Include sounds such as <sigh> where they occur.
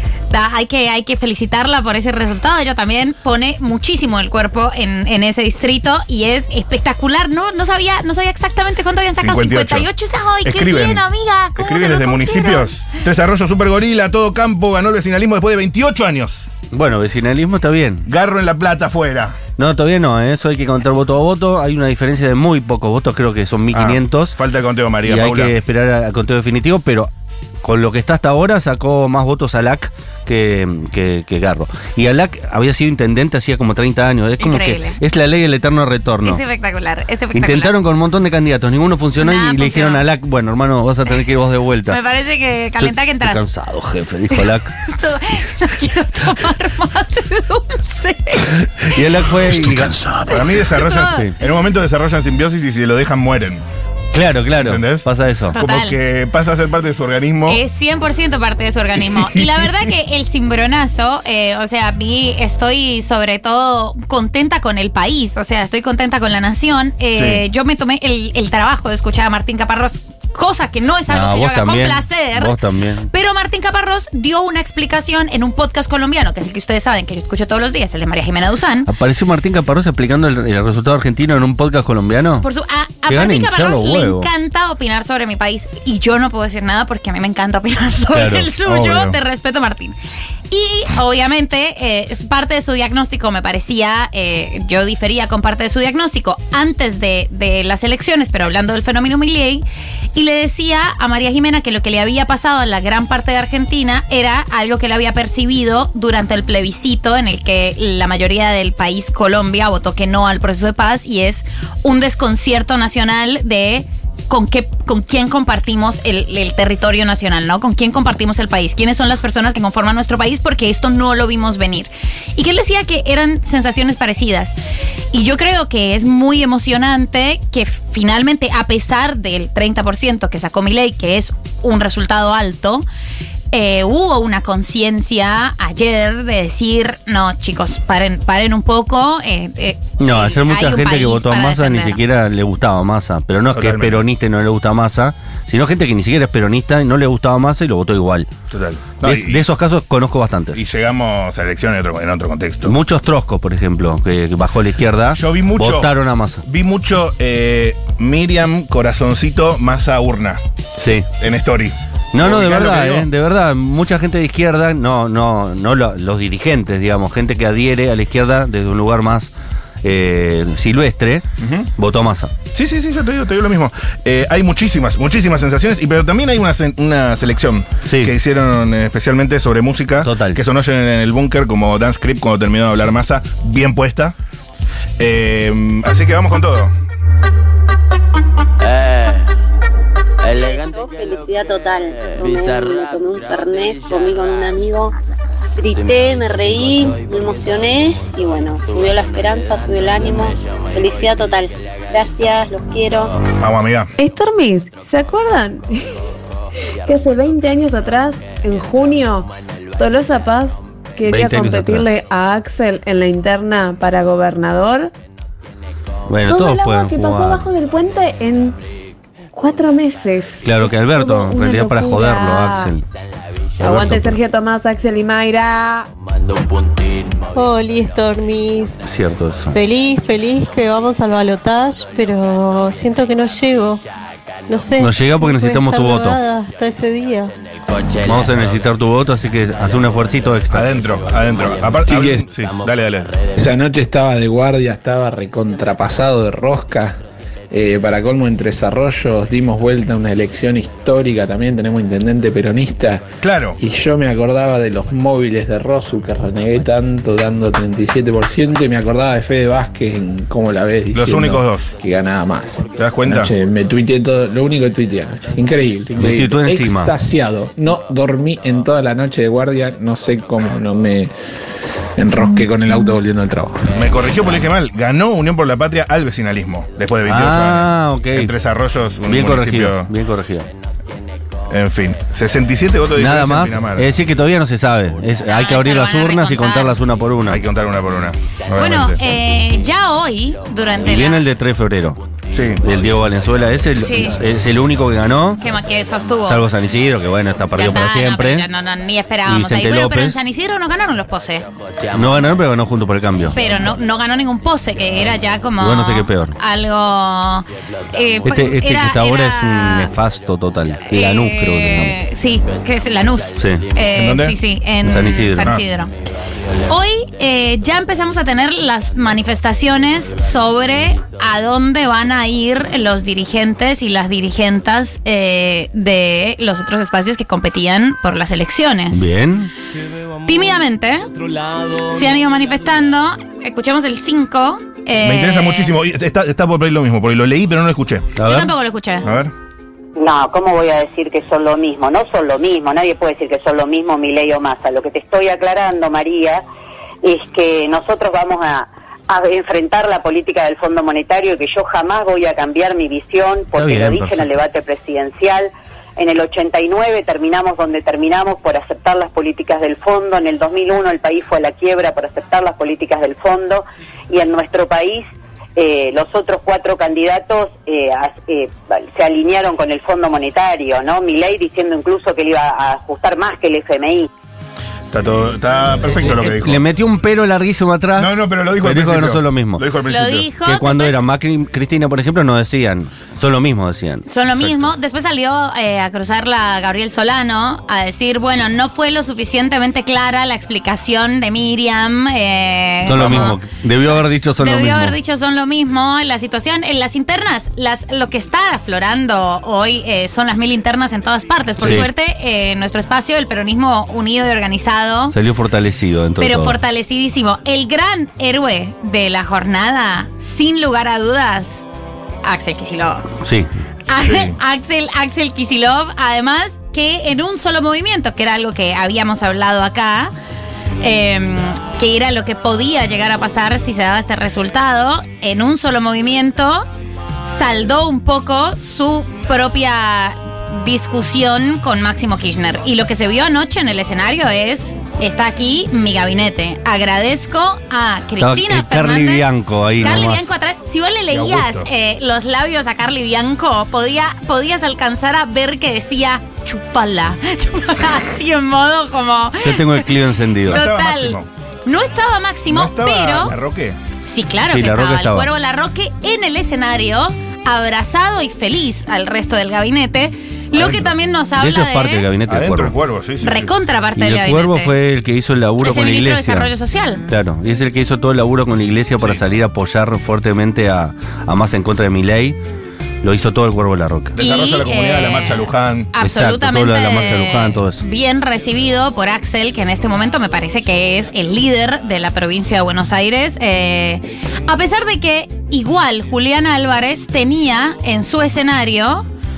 da- hay, que, hay que felicitarla por ese resultado. Ella también pone muchísimo el cuerpo en, en ese distrito y es espectacular. No, no sabía, no sabía exactamente cuánto habían sacado. 58. es, ay, qué Escriben. bien, amiga. ¿Cómo se Escriben lo desde cogieron? municipios. Tres Arroyos, Super Gorila, todo campo, ganó el vecinalismo después de 28 años. Bueno, vecinalismo está bien. Garro en la plata afuera. No, todavía no, ¿eh? eso hay que contar voto a voto. Hay una diferencia de muy pocos votos, creo que son Ah, 1500. falta el conteo, María y hay Paula. que esperar al conteo definitivo, pero con lo que está hasta ahora sacó más votos Alac que, que, que Garro. Y Alac había sido intendente hacía como 30 años. Es como Increíble. que es la ley del eterno retorno. Es espectacular, es espectacular. Intentaron con un montón de candidatos, ninguno funcionó Nada y le dijeron funcionó. a Alac, bueno hermano, vas a tener que ir vos de vuelta. Me parece que calentá que Estoy- entras. estoy cansado, jefe, dijo <laughs> Alac. <laughs> No quiero tomar mate dulce. Y Alac fue... y- Para mí desarrollan, Sí. en un momento desarrollan simbiosis y si lo dejan mueren. Claro, claro. ¿Entendés? Pasa eso. Total. Como que pasa a ser parte de su organismo. Es 100% parte de su organismo. Y la verdad que el cimbronazo, eh, o sea, a mí estoy sobre todo contenta con el país, o sea, estoy contenta con la nación. Eh, Sí. Yo me tomé el, el trabajo de escuchar a Martín Caparrós, cosa que no es algo Ah, que yo vos haga también. con placer. Vos también. Pero Martín Caparrós dio una explicación en un podcast colombiano, que es el que ustedes saben que yo escucho todos los días, el de María Jimena Duzán. Apareció Martín Caparrós explicando el, el resultado argentino en un podcast colombiano. Por su, a, a Que van a Martín hinchar Caparrós los le huevos. encanta opinar sobre mi país y yo no puedo decir nada porque a mí me encanta opinar <laughs> sobre Claro, el suyo. obvio. Te respeto, Martín. Y obviamente eh, es parte de su diagnóstico me parecía, eh, yo difería con parte de su diagnóstico antes de, de las elecciones, pero hablando del fenómeno Milley, y le decía a María Jimena que lo que le había pasado a la gran parte de Argentina era algo que le había percibido durante el plebiscito en el que la mayoría del país, Colombia, votó que no al proceso de paz y es un desconcierto nacional de con qué, con quién compartimos el, el territorio nacional, ¿no? Con quién compartimos el país, quiénes son las personas que conforman nuestro país, porque esto no lo vimos venir. Y que él decía que eran sensaciones parecidas. Y yo creo que es muy emocionante que finalmente, a pesar del 30% que sacó mi ley, que es un resultado alto, eh, hubo una conciencia ayer de decir, no, chicos, paren, paren un poco. eh, eh, No, eh, ayer mucha hay un gente que país votó a para Massa ni defender. siquiera le gustaba Massa. Pero no es que es Totalmente. peronista y no le gusta Massa, sino gente que ni siquiera es peronista y no le gustaba Massa y lo votó igual. Total. No, de, y, de esos casos conozco bastantes. y llegamos a elecciones en otro, en otro contexto. Muchos troscos, por ejemplo, que que bajó a la izquierda, Yo vi mucho. votaron a Massa. Vi mucho eh, Miriam Corazoncito Massa Urna Sí. en Story. No, no, de ¿Ubicás lo verdad, que digo? eh, de verdad, mucha gente de izquierda, no, no, no lo- los dirigentes, digamos, gente que adhiere a la izquierda desde un lugar más eh, silvestre, Ujú. votó a Massa. Sí, sí, sí, yo te digo, te digo lo mismo. Eh, hay muchísimas, muchísimas sensaciones, y pero también hay una, sen- una selección Sí. que hicieron eh, especialmente sobre música. Total. Que sonó ayer en el búnker como Dance Script cuando terminó de hablar masa, bien puesta. Eh, así que vamos con todo. Yo, felicidad total. Tomé, me tomé un fernet, comí con un amigo, grité, me reí, me emocioné y bueno, subió la esperanza, subió el ánimo. Felicidad total. Gracias, los quiero. Vamos, amiga. Stormis, ¿se acuerdan? que hace 20 años atrás, en junio, Tolosa Paz quería 20 años competirle a Axel en la interna para gobernador. Bueno, Todo el todos agua pueden que jugar. pasó abajo del puente en cuatro meses. Claro que Alberto, Todo en una realidad para locura. joderlo, Axel. Aguante Alberto. Sergio Tomás, Axel y Mayra. Hola Stormis. Es cierto eso. Feliz, feliz que vamos al balotage, pero siento que no llego. No sé. No llega porque Voy a necesitamos estar tu voto. drogada Hasta ese día. Vamos a necesitar tu voto, así que haz un esfuercito extra. Adentro, adentro. Aparte, Chiques. sí, dale, dale. Esa noche estaba de guardia, estaba recontrapasado de rosca. Eh, para colmo, en Tres Arroyos dimos vuelta a una elección histórica, también tenemos intendente peronista. Claro. Y yo me acordaba de los móviles de Rosu que renegué tanto, dando 37%, y me acordaba de Fede Vázquez en cómo la ves. Los diciendo únicos dos. Que ganaba más. ¿Te das cuenta? Anoche me tuiteé todo, lo único que tuiteé anoche. Increíble, increíble. tuiteó encima. Extasiado. No dormí en toda la noche de guardia, no sé cómo, no me enrosqué con el auto volviendo al trabajo. Me corrigió porque dije mal. Ganó Unión por la Patria al vecinalismo después de 28 Ah, años. ok. En Tres Arroyos, un Bien municipio. corregido, bien corregido. En fin. 67 votos de Nada diferencia en más, es Pinamar. decir que todavía no se sabe. Es- hay que Ah, eso abrir lo las van a urnas y recontar. contarlas una por una. Hay que contar una por una. Bueno, obviamente. eh, ya hoy, durante Y la... viene el de 3 de febrero, Sí. eh, el Diego Valenzuela. Es el, Sí. es el único que ganó, que, ma- que sostuvo. salvo San Isidro, que bueno, está Ya perdido está, para no, siempre. pero ya No, no, ni esperábamos. Vicente ahí. Bueno, pero en López. San Isidro no ganaron los poses. No ganaron, pero ganó junto por el cambio. Pero no, no ganó ningún pose, que era ya como. Bueno, no sé qué peor. Algo. eh, pues, Este, este era- que está ahora era, es un nefasto total. eh, La creo que se llama. Sí, que es Lanús. Sí. Eh, ¿En dónde? Sí, sí, en En San Isidro. San Ah. Isidro. Hoy eh, ya empezamos a tener las manifestaciones sobre a dónde van a ir los dirigentes y las dirigentas eh, de los otros espacios que competían por las elecciones. Bien. Tímidamente se han ido manifestando. Escuchemos el eh, 5. Me interesa muchísimo. Y Está, está por ahí lo mismo, porque lo leí, pero no lo escuché. A Yo ver. tampoco lo escuché. A ver. No, ¿cómo voy a decir que son lo mismo? No son lo mismo, nadie puede decir que son lo mismo Milei o Massa. Lo que te estoy aclarando, María, es que nosotros vamos a, a enfrentar la política del Fondo Monetario y que yo jamás voy a cambiar mi visión, porque bien, lo dije en el perfecto. debate presidencial. En el 89 terminamos donde terminamos por aceptar las políticas del fondo, en el 2001 el país fue a la quiebra por aceptar las políticas del fondo y en nuestro país eh, los otros cuatro candidatos eh, as- eh, se alinearon con el Fondo Monetario, ¿no? Milei diciendo incluso que le iba a ajustar más que el FMI. Está, todo, está perfecto lo que dijo. Eh, Le metió un pero larguísimo atrás. No, no, pero lo dijo al que principio. no son lo mismo. Lo dijo al Lo principio. dijo. Que cuando después- era Macri, Cristina, por ejemplo, no decían. Son lo mismo, decían. Son lo mismo. Después salió eh, a cruzar la Gabriel Solano a decir, bueno, no fue lo suficientemente clara la explicación de Miriam. eh, Son lo como- mismo. Debió haber dicho son lo Debió mismo. haber dicho son lo mismo. La situación en las internas, las, lo que está aflorando hoy eh, son las mil internas en todas partes. Por Sí. suerte, eh, nuestro espacio, el peronismo unido y organizado, Salió fortalecido dentro de pero todo. fortalecidísimo. El gran héroe de la jornada, sin lugar a dudas, Axel Kicillof. Sí. A- Sí. Ah, <laughs> Axel, Axel Kisilov, además que en un solo movimiento, que era algo que habíamos hablado acá, em, que era lo que podía llegar a pasar si se daba este resultado, en un solo movimiento saldó un poco su propia discusión con Máximo Kirchner. Y lo que se vio anoche en el escenario es, está aquí mi gabinete. Agradezco a Estaba, Cristina eh, Carly Fernández. Bianco ahí Carly nomás. Bianco atrás. Si vos le Y leías Augusto. eh, los labios a Carly Bianco, podía, podías alcanzar a ver que decía chupala. <laughs> Chupala, así en modo como. Yo tengo el clio encendido. No estaba Total. Máximo. No estaba Máximo, ¿No estaba pero. la Roque? Este Sí, claro Sí, que La Roque estaba. estaba. El cuervo Larroque en el escenario, abrazado y feliz al resto del gabinete. Lo que Adentro. también nos habla De hecho, es parte del gabinete del Adentro el cuervo. cuervo, sí, sí. sí. recontra parte Y del el gabinete. cuervo fue el que hizo el laburo es el con la ministro de iglesia. Desarrollo Social. Claro, y es el que hizo todo el laburo con la iglesia para salir a apoyar fuertemente a, a más en contra de mi ley. Lo hizo todo el cuervo de la roca. Desarrollo de la comunidad eh, de la marcha Luján. ah, Exacto, todo Absolutamente lo de la marcha de Luján, todo eso. bien recibido por Axel, que en este momento me parece que es el líder de la provincia de Buenos Aires. eh, a pesar de que igual Julián Álvarez tenía en su escenario